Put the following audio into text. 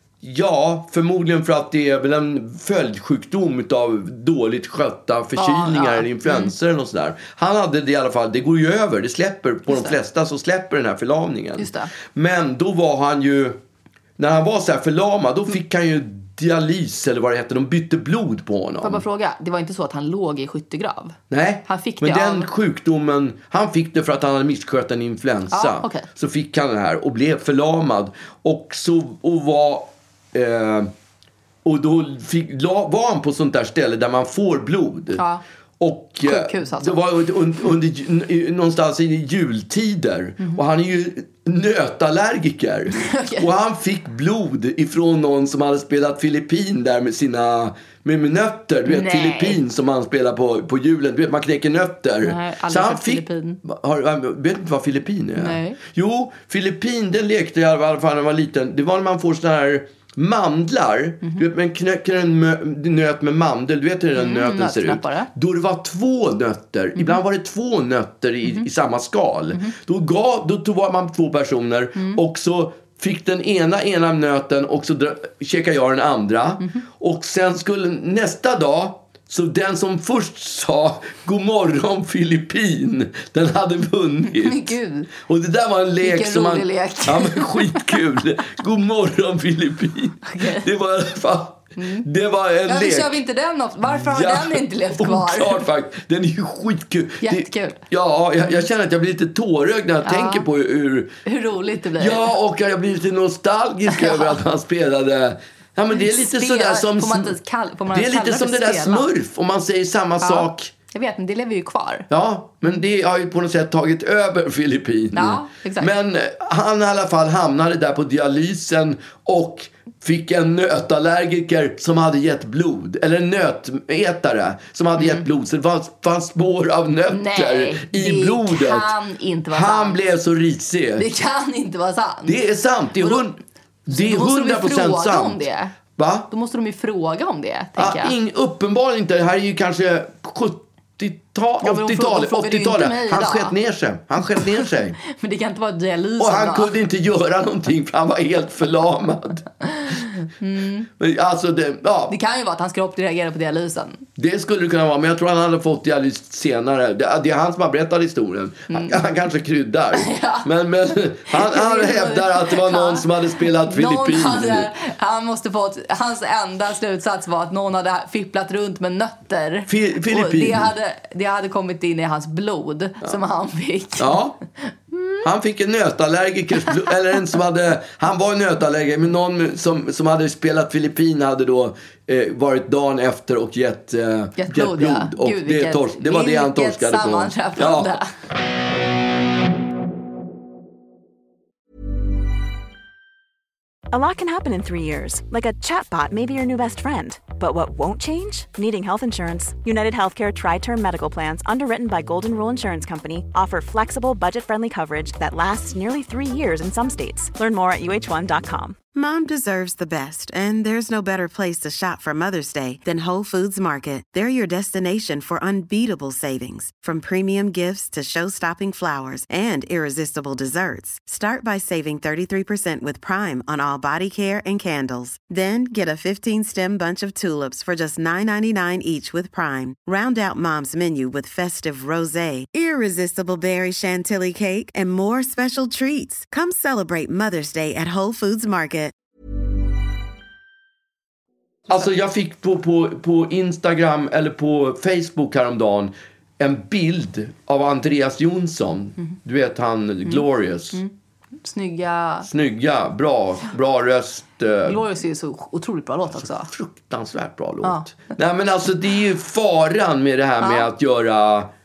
Ja, förmodligen för att det är väl en följdsjukdom utav dåligt skötta förkylningar Ja, Mm. ja. eller influenser eller något sådär. Han hade det i alla fall, det går ju över, det släpper, på de flesta så släpper den här förlamningen. Just det. Men då var han ju, när han var så här förlamad, Mm. då fick han ju dialys eller vad det heter, de bytte blod på honom. Får jag bara fråga, det var inte så att han låg i skyttegrav? Nej, Han fick men det den av- sjukdomen, han fick det för att han hade misskött en influensa. Ja, okej. Så fick han det här och blev förlamad. Och så och var... Eh, och då fick, la, var han på sånt där ställe där man får blod. Ja. Och, eh, Sjukhus alltså. Det var under, under, ju- i- någonstans i jultider. Mhm. Och han är ju nötallergiker. Och han fick blod ifrån någon som hade spelat Filippin där med sina med, med nötter. Du vet, Nej. Filippin som han spelar på, på julen. Du vet, man knäcker nötter. Nej, aldrig sett Filippin. Har, har- vet du inte vad Filippin är? Nej. Jo, Filippin, den lekte jag i alla fall när jag var liten. Det var när man får såna här mandlar. Mhm. Du vet, man knäcker en mö- nöt med mandel. Du vet hur den Mm, nöten ser ut. nötknappare. Då det var två nötter. Mhm. Ibland var det två nötter i, i samma skal. Då, gav, då tog man två personer Mhm. och så fick den ena ena nöten och så dra- käkade jag den andra. Mhm. Och sen skulle nästa dag så den som först sa God morgon Filippin, den hade Men vunnit. gud. Och det där var en lek Vilken som man... rolig lek. Ja, men skitkul. God morgon Filippin. Okej. Mm. Det var i alla fall... Det var en Ja, lek. vi kör vi inte den också? Varför har den inte levt kvar? Oklart faktiskt. Oh, Den är ju skitkul. Det- Jättekul. Ja, jag, jag känner att jag blir lite tårögd när jag tänker på hur... hur- Hur roligt det blir. Ja, och jag blir lite nostalgisk över att man spelade... Ja, men det är lite Spel- sådär som... får man inte kall- får man det är kalla lite det som för det där spela? smurf, om man säger samma sak Jag vet, men det lever ju kvar. Ja, men det har ju på något sätt tagit över Filippinerna. Ja, exakt. Men eh, han i alla fall hamnade där på dialysen och fick en nötallergiker som hade gett blod. Eller en nötätare som hade gett blod. Så det fanns, fanns spår av nötter Mm. Nej, i det blodet. kan inte vara han sant. blev så risig. Det kan inte vara sant. Det är sant. Det är, hund, det är då måste de ju 100 procent fråga om sant. det. Va? Då måste de ju fråga om det, Ja, tänker jag. ing, uppenbarligen inte. Det här är ju kanske 70-tal, Ja, men hon 80-talet. frågar- hon frågar ju inte 80-talet. mig Han idag. sket ner sig. Han sket ner sig. Men det kan inte vara dialysen Och han då. kunde inte göra någonting för han var helt förlamad. Mm. Men alltså, det, ja, Det kan ju vara att hans kropp reagerar på dialysen. det skulle det kunna vara. Men jag tror han hade fått dialys senare. Det, det är han som har berättat historien. Mm. Han, han kanske kryddar. Men, men han, han hävdar att det var någon som hade spelat Någon filippin. hade, han måste fått, hans enda slutsats var att någon hade fipplat runt med nötter. Fi- Filippin. Och det, hade, det hade kommit in i hans blod som han fick. Ja. Han fick en nötallergiker, eller en som hade, han var en nötallergiker, men någon som, som hade spelat Filippin hade då eh, varit dagen efter och gett, eh, Gett blod, ja. Och Gud, det, vilket- tors, det var det han vilket torskade på. sammantrappande. A lot can happen in three years, like a chatbot may be your new best friend. But what won't change? Needing health insurance. United Healthcare Tri Term Medical Plans, underwritten by Golden Rule Insurance Company, offer flexible, budget friendly coverage that lasts nearly three years in some states. Learn more at uh1.com. Mom deserves the best, and there's no better place to shop for Mother's Day than Whole Foods Market. They're your destination for unbeatable savings, from premium gifts to show-stopping flowers and irresistible desserts. Start by saving 33% with Prime on all body care and candles. Then get a 15-stem bunch of tulips for just $9.99 each with Prime. Round out Mom's menu with festive rosé, irresistible berry chantilly cake, and more special treats. Come celebrate Mother's Day at Whole Foods Market. Alltså jag fick på, på, på Instagram eller på Facebook häromdagen en bild av Andreas Jonsson. Mm. Du vet han Glorious. Snygga... Snygga, bra, bra röst. eh, Glorious är ju så otroligt bra låt också. fruktansvärt bra låt. Nej men alltså det är ju faran med det här med att göra